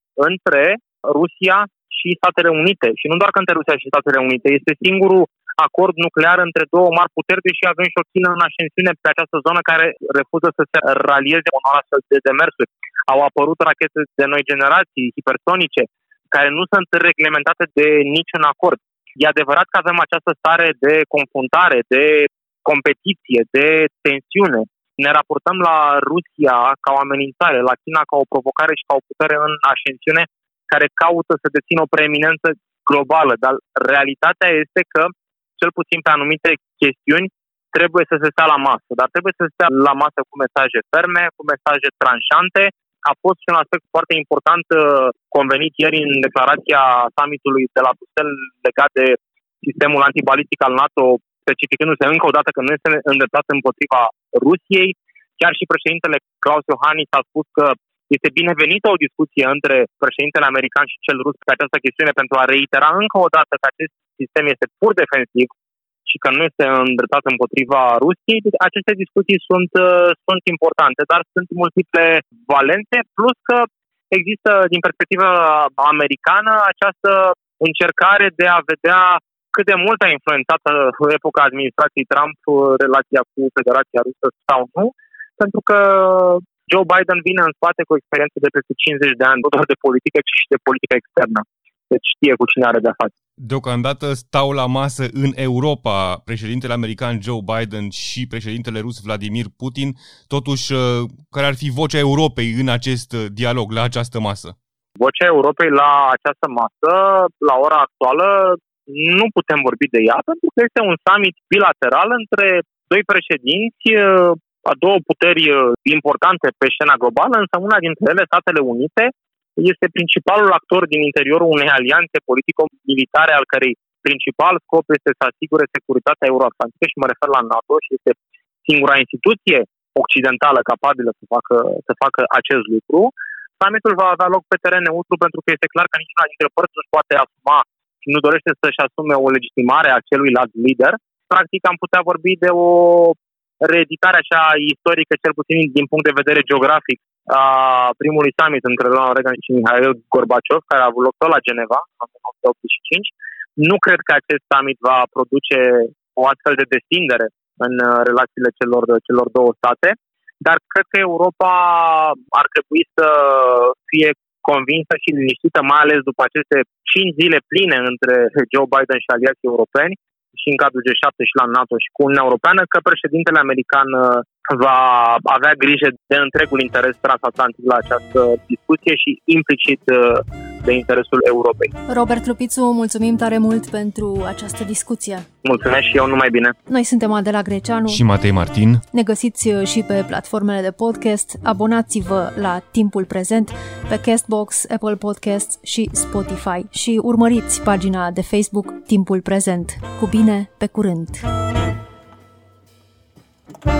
între Rusia și Statele Unite. Și nu doar că între Rusia și Statele Unite, este singurul acord nuclear între două mari puteri, deși avem și o China în ascensiune pe această zonă care refuză să se ralieze unor astfel de demersuri. Au apărut rachete de noi generații, hipersonice, care nu sunt reglementate de niciun acord. E adevărat că avem această stare de confruntare, de competiție, de tensiune. Ne raportăm la Rusia ca o amenințare, la China ca o provocare și ca o putere în ascensiune care caută să dețină o preeminență globală, dar realitatea este că cel puțin pe anumite chestiuni, trebuie să se stea la masă. Dar trebuie să se stea la masă cu mesaje ferme, cu mesaje tranșante. A fost și un aspect foarte important uh, convenit ieri în declarația summitului de la Bruxelles legat de sistemul antibalistic al NATO, specificându-se încă o dată că nu este îndreptat împotriva Rusiei. Chiar și președintele Klaus Iohannis a spus că este binevenită o discuție între președintele american și cel rus pe această chestiune pentru a reitera încă o dată că acest sistem este pur defensiv și că nu este îndreptat împotriva Rusiei, deci aceste discuții sunt, uh, sunt importante, dar sunt multiple valente, plus că există, din perspectiva americană, această încercare de a vedea cât de mult a influențat în epoca administrației Trump uh, relația cu Federația Rusă sau nu, pentru că Joe Biden vine în spate cu o experiență de peste 50 de ani, nu doar de politică, ci și de politică externă. Deci știe cu cine are de-a face. Deocamdată stau la masă în Europa președintele american Joe Biden și președintele rus Vladimir Putin. Totuși, uh, care ar fi vocea Europei în acest uh, dialog, la această masă? Vocea Europei la această masă, la ora actuală, nu putem vorbi de ea, pentru că este un summit bilateral între doi președinți uh, a două puteri importante pe scena globală, însă una dintre ele, Statele Unite, este principalul actor din interiorul unei alianțe politico-militare al cărei principal scop este să asigure securitatea euroatlantică și mă refer la NATO și este singura instituție occidentală capabilă să facă, să facă acest lucru. Summitul va avea loc pe teren neutru pentru că este clar că niciuna dintre părți nu poate asuma și nu dorește să-și asume o legitimare a celuilalt lider. Practic am putea vorbi de o reeditare așa istorică, cel puțin din punct de vedere geografic, a primului summit între Ronald Reagan și Mihail Gorbaciov, care a avut loc tot la Geneva în 1985. Nu cred că acest summit va produce o astfel de destindere în uh, relațiile celor, celor două state, dar cred că Europa ar trebui să fie convinsă și liniștită, mai ales după aceste cinci zile pline între Joe Biden și aliații europeni, și în cadrul G7 și la NATO și cu Uniunea Europeană că președintele american uh, va avea grijă de întregul interes transatlantic la această discuție și implicit uh, de interesul Europei. Robert Lupițu, mulțumim tare mult pentru această discuție. Mulțumesc și eu, numai bine. Noi suntem Adela Greceanu și Matei Martin. Ne găsiți și pe platformele de podcast. Abonați-vă la Timpul Prezent pe Castbox, Apple Podcasts și Spotify și urmăriți pagina de Facebook Timpul Prezent. Cu bine, pe curând!